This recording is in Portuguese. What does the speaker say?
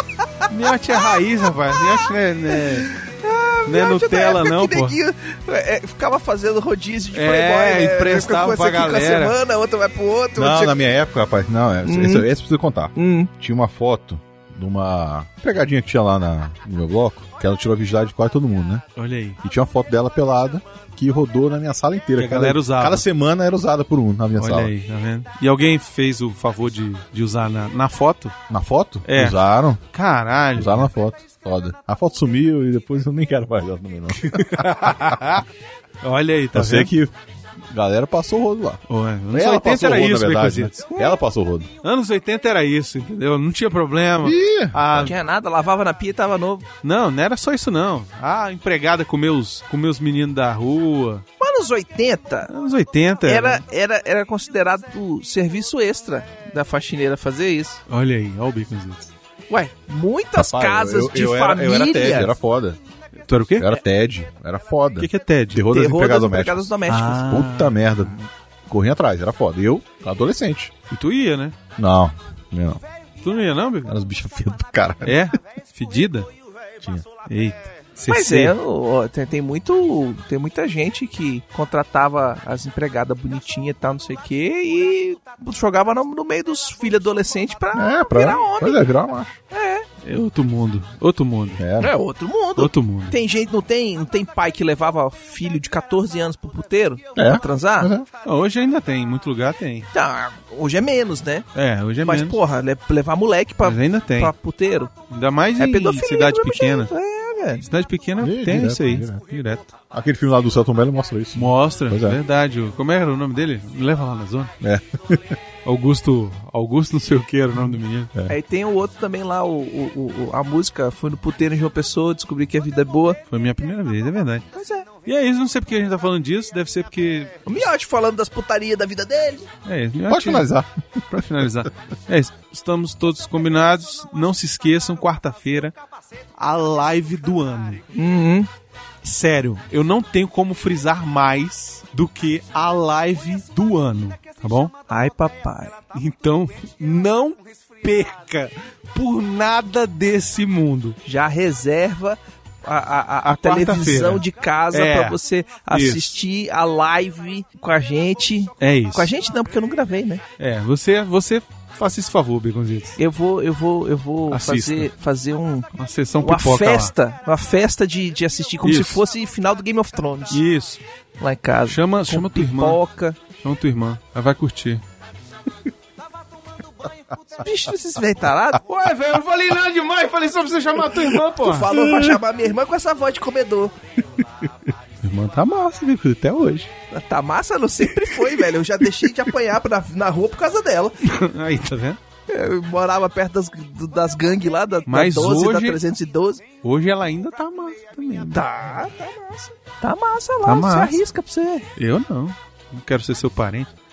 Miote é raiz, rapaz. Miote não é, não é, não é Ah, Miotti tá da Nutella, época não, que pô. neguinho, é, é, ficava fazendo rodízio de É, Playboy. né? emprestava Uma coisa pra aqui com a galera. semana, outra vai pro Então, outro. Não, outra- na minha época, rapaz, não, é, Uhum. Hum. esse, esse precisa contar. Hum. Tinha uma foto de uma pegadinha que tinha lá na- no meu bloco, que ela tirou a vigilância de quase todo mundo, né? Olha aí. E tinha uma foto dela pelada que rodou na minha sala inteira. Que a galera usava. Cada semana era usada por um na minha Olha sala. aí, tá vendo? E alguém fez o favor de, de usar na, na foto? Na foto? É. Usaram. Caralho. Usaram na foto. Foda. A foto sumiu e depois eu nem quero mais ela também, não. Olha aí, tá eu sei vendo? que a galera passou o rodo lá. Ué, anos 80 era isso, né? Beconzitos. Ela passou o rodo. Anos 80 era isso, entendeu? Não tinha problema. Ih! Ah, Não tinha nada, lavava na pia e tava novo. não, não era só isso não. A empregada com meus, com meus meninos da rua. Mas nos 80, Anos 80 era, era, era considerado o serviço extra da faxineira fazer isso. Olha aí, olha o Beconzitos. Ué, muitas Rapaz, casas eu- de eu era- família... eu era Ted, era foda. Tu era o quê? Eu era Ted, era foda. O que, que é TED? Terror das Terror empregadas Ah. das domésticas. empregadas domésticas. Puta merda. Corri atrás, era foda. E eu, adolescente. E tu ia, né? Não, não. Tu não ia não, Bico? Era uns bichos feios do caralho. É? Fedida? Tinha. Eita. Mas CC. é, ó, tem, tem muito. Tem muita gente que contratava as empregadas bonitinhas e tal, não sei o quê, e jogava no, no meio dos filhos adolescentes pra, Ah, É, pra. virar homem. Pois é, virar macho. É outro mundo. Outro mundo. É. É outro mundo. Outro mundo. Tem gente, não tem, não tem pai que levava filho de 14 anos pro puteiro É. pra transar? Pois é. Ah, Hoje ainda tem, em muito lugar tem. Tá, hoje é menos, né? É, hoje é Mas, menos. porra, le- levar moleque pra, Mas ainda tem. pra puteiro Ainda mais é em pedofilia. cidade do mesmo pequena. jeito. É, velho. Cidade pequena Ih, tem direto, isso aí. direto. direto. Aquele filme lá do Celton Mello mostra isso. Mostra, Pois é. verdade. O- Como era o nome dele? Me Leva lá na zona. É. Augusto. Augusto não sei o que era o nome do menino. Aí tem o outro também lá, o, o- o- o- a música Fui no puteiro de uma pessoa, descobri que a vida é boa. Foi minha primeira vez, é verdade. Pois é. E é isso, não sei porque a gente tá falando disso, deve ser porque. O Miotti falando das putarias da vida dele. É isso. Pode finalizar. Pra finalizar. É isso. Estamos todos combinados. Não se esqueçam, quarta-feira, a live do ano. Uhum. Sério, eu não tenho como frisar mais do que a live do ano, tá bom? Ai, papai. Então, não perca por nada desse mundo. Já reserva a, a- a- a A televisão quarta-feira. de casa É. pra você assistir a live com a gente. É isso. Com a gente não, porque eu não gravei, né? É, você, você faça esse favor, Begonzitos. Eu vou, eu vou, eu vou Assista. fazer, fazer um, Uma sessão uma pipoca lá. festa, uma festa de, de assistir como se Isso. fosse final do Game of Thrones Isso. lá em casa. Chama, Com chama tua irmã. pipoca. Chama tua irmã. Ela vai curtir. Bicho, vocês vêm tarado? Ué, velho, eu falei nada demais. Falei só pra você chamar a tua irmã, pô. Tu falou pra chamar minha irmã com essa voz de comedor. Irmã tá massa, meu filho, até hoje. A Tamassa ela Tá sempre foi, velho. Eu já deixei de apanhar pra- na rua por causa dela. É, Aí, tá vendo? Eu morava perto das, do- das gangues lá, da, Mas da 12, da hoje- 312. Hoje ela ainda tá massa também. Tá, tá massa. Tá massa lá, Tá massa. se arrisca pra você. Eu não. Não quero ser seu parente.